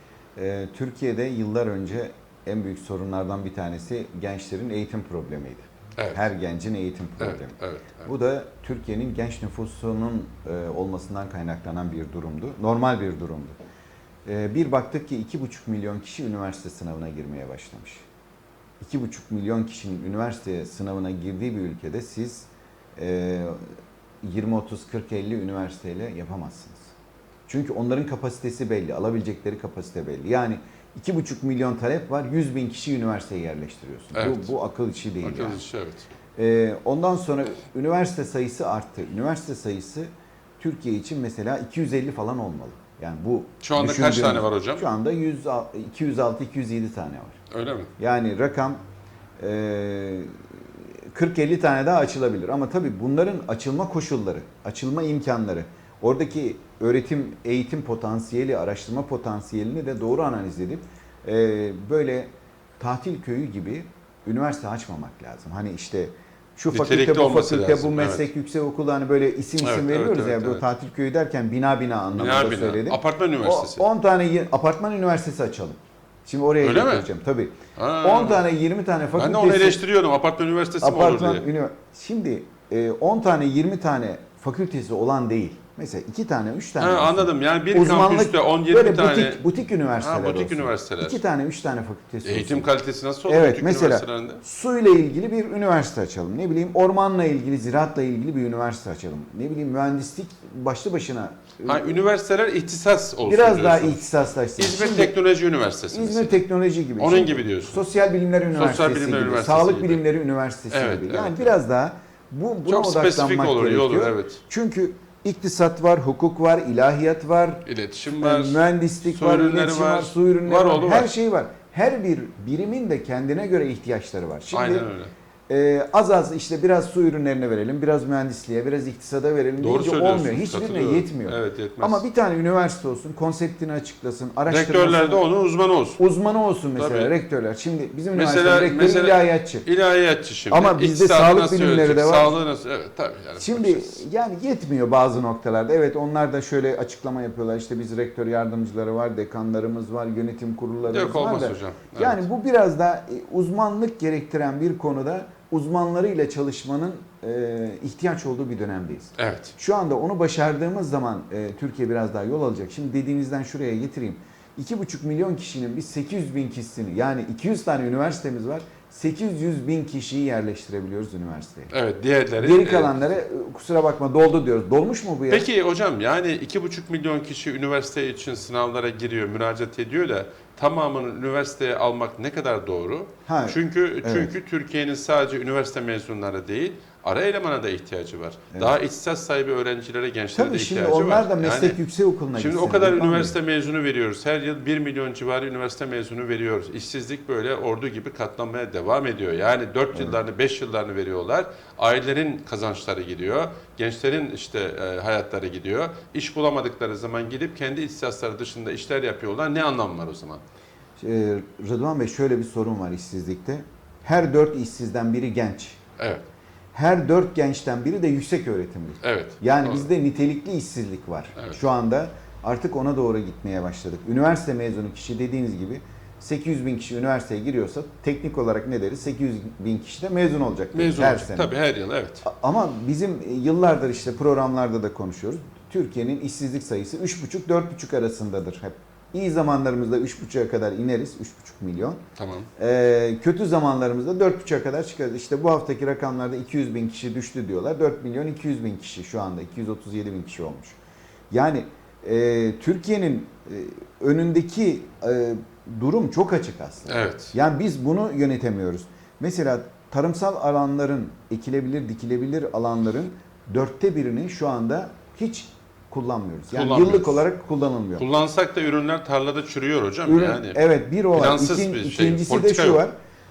Ee, Türkiye'de yıllar önce en büyük sorunlardan bir tanesi gençlerin eğitim problemiydi. Evet. Her gencin eğitim Evet, problemi. evet, evet. Bu da Türkiye'nin genç nüfusunun e, olmasından kaynaklanan bir durumdu. Normal bir durumdu. E, bir baktık ki 2,5 milyon kişi üniversite sınavına girmeye başlamış. 2,5 milyon kişinin üniversite sınavına girdiği bir ülkede siz e, 20, 30, 40, 50 üniversiteyle yapamazsınız. Çünkü onların kapasitesi belli, alabilecekleri kapasite belli. Yani 2,5 milyon talep var, 100 bin kişi üniversiteye yerleştiriyorsun. Evet. Bu, bu akıl işi değil. Bakın yani. işte, evet. Ee, ondan sonra üniversite sayısı arttı. Üniversite sayısı Türkiye için mesela 250 falan olmalı. Yani bu Şu anda kaç tane var hocam? Şu anda 100, 206 207 tane var. Öyle mi? Yani rakam e, 40-50 tane daha açılabilir. Ama tabii bunların açılma koşulları, açılma imkanları, oradaki öğretim, eğitim potansiyeli, araştırma potansiyelini de doğru analiz edip e, böyle tatil köyü gibi üniversite açmamak lazım. Hani işte şu Nitelikli fakülte, bu fakülte, lazım, bu meslek yüksek okulu hani böyle isim isim Evet, veriyoruz evet, ya. evet, bu evet. tatil köyü derken bina bina anlamında Bina bina. söyledim. Apartman üniversitesi. O- 10 tane apartman üniversitesi açalım. Şimdi oraya Öyle mi? getireceğim tabii. Ha. 10 tane 20 tane fakültesi. Ben de onu eleştiriyordum. Apartman üniversitesi mi olur apartman diye. ünivers- Şimdi e, 10 tane 20 tane fakültesi olan değil. Mesela 2 tane 3 tane. Ha, olsun. anladım. Yani bir Uzmanlık, kampüste 10-20 böyle tane butik, butik üniversiteler Ha, butik olsun. üniversiteler. 2 tane 3 tane fakültesi eğitim olsun. kalitesi nasıl olur Evet butik mesela suyla ilgili bir üniversite açalım. Ne bileyim ormanla ilgili, ziraatla ilgili bir üniversite açalım. Ne bileyim mühendislik başlı başına Ha, üniversiteler ihtisas olsun biraz daha diyorsun. ihtisaslaşsın. İzmir Şimdi- Teknoloji Üniversitesi. İzmir mesela. Teknoloji gibi. Onun gibi diyorsun. Sosyal Bilimler Üniversitesi Bilimler gibi, Üniversitesi Sağlık gibi. Bilimleri Üniversitesi Evet, gibi. Yani evet. biraz daha bu buna Çok spesifik odaklanmak olur, iyi gerekiyor. olur, evet. Çünkü iktisat var, hukuk var, ilahiyat var, İletişim var. mühendislik su var, iletişim var. var, su ürünleri Var, var, her şey var. Her bir birimin de kendine göre ihtiyaçları var. Şimdi Aynen öyle. E, az az işte biraz su ürünlerine verelim, biraz mühendisliğe, biraz iktisada verelim Doğru deyince olmuyor. Hiçbirine yetmiyor. Evet yetmez. Ama bir tane üniversite olsun, konseptini açıklasın, araştırmasını... Rektörler de onun uzmanı olsun. Uzmanı olsun mesela Tabii. rektörler. Şimdi bizim Mesela- üniversitede rektör ilahiyatçı. İlahiyatçı şimdi. Ama bizde İktisadı sağlık bilimleri de var. Sağlığı nasıl? Evet tabii. Yani Şimdi bakacağız. yani yetmiyor bazı noktalarda. Evet onlar da şöyle açıklama yapıyorlar. İşte biz rektör yardımcıları var, dekanlarımız var, yönetim kurullarımız Yok var olmaz da. hocam. Evet. Yani bu biraz da e, uzmanlık gerektiren bir konuda uzmanlarıyla çalışmanın e, ihtiyaç olduğu bir dönemdeyiz. Evet. Şu anda onu başardığımız zaman e, Türkiye biraz daha yol alacak. Şimdi dediğinizden şuraya getireyim. 2,5 milyon kişinin biz 800 bin kişisini yani 200 tane üniversitemiz var. 800 bin kişiyi yerleştirebiliyoruz üniversiteye. Evet diğerleri. Geri kalanları e, kusura bakma doldu diyoruz. Dolmuş mu bu ya? Peki hocam yani 2,5 milyon kişi üniversite için sınavlara giriyor, müracaat ediyor da tamamını üniversiteye almak ne kadar doğru? Ha, çünkü evet. çünkü Türkiye'nin sadece üniversite mezunları değil, ara elemana da ihtiyacı var. Evet. Daha ihtisas sahibi öğrencilere, gençlere Tabii de şimdi ihtiyacı var. onlar da meslek Yani yüksek okuluna Şimdi o kadar üniversite mezunu veriyoruz. Her yıl 1 milyon civarı üniversite mezunu veriyoruz. İşsizlik böyle ordu gibi katlanmaya devam ediyor. Yani 4 yıllarını 5 yıllarını veriyorlar. Ailelerin kazançları gidiyor. Gençlerin işte e, hayatları gidiyor. İş bulamadıkları zaman gidip kendi ihtisasları dışında işler yapıyorlar. Ne anlamı var o zaman? Ee, Rıdvan Bey şöyle bir sorun var işsizlikte. Her dört işsizden biri genç. Evet. Her dört gençten biri de yüksek öğretimli. Evet. Yani Doğru. bizde nitelikli işsizlik var. Evet. Şu anda artık ona doğru gitmeye başladık. Üniversite mezunu kişi dediğiniz gibi 800 bin kişi üniversiteye giriyorsa teknik olarak ne deriz? 800 bin kişi de mezun olacak. mezun her olacak. sene. Tabii her yıl evet. Ama bizim yıllardır işte programlarda da konuşuyoruz. Türkiye'nin işsizlik sayısı 3,5-4,5 arasındadır hep. İyi zamanlarımızda 3,5'a kadar ineriz, 3,5 milyon. Tamam. Ee, kötü zamanlarımızda 4,5'a kadar çıkarız. İşte bu haftaki rakamlarda 200 bin kişi düştü diyorlar. 4 milyon 200 bin kişi şu anda, 237 bin kişi olmuş. Yani e, Türkiye'nin e, önündeki e, durum çok açık aslında. Evet. Yani biz bunu yönetemiyoruz. Mesela tarımsal alanların, ekilebilir, dikilebilir alanların dörtte birini şu anda hiç kullanmıyoruz. Yani yıllık olarak kullanılmıyor. Kullansak da ürünler tarlada çürüyor hocam. Ürün, yani evet bir olay. plansız İkin- bir şey, ikincisi de şu yok. var.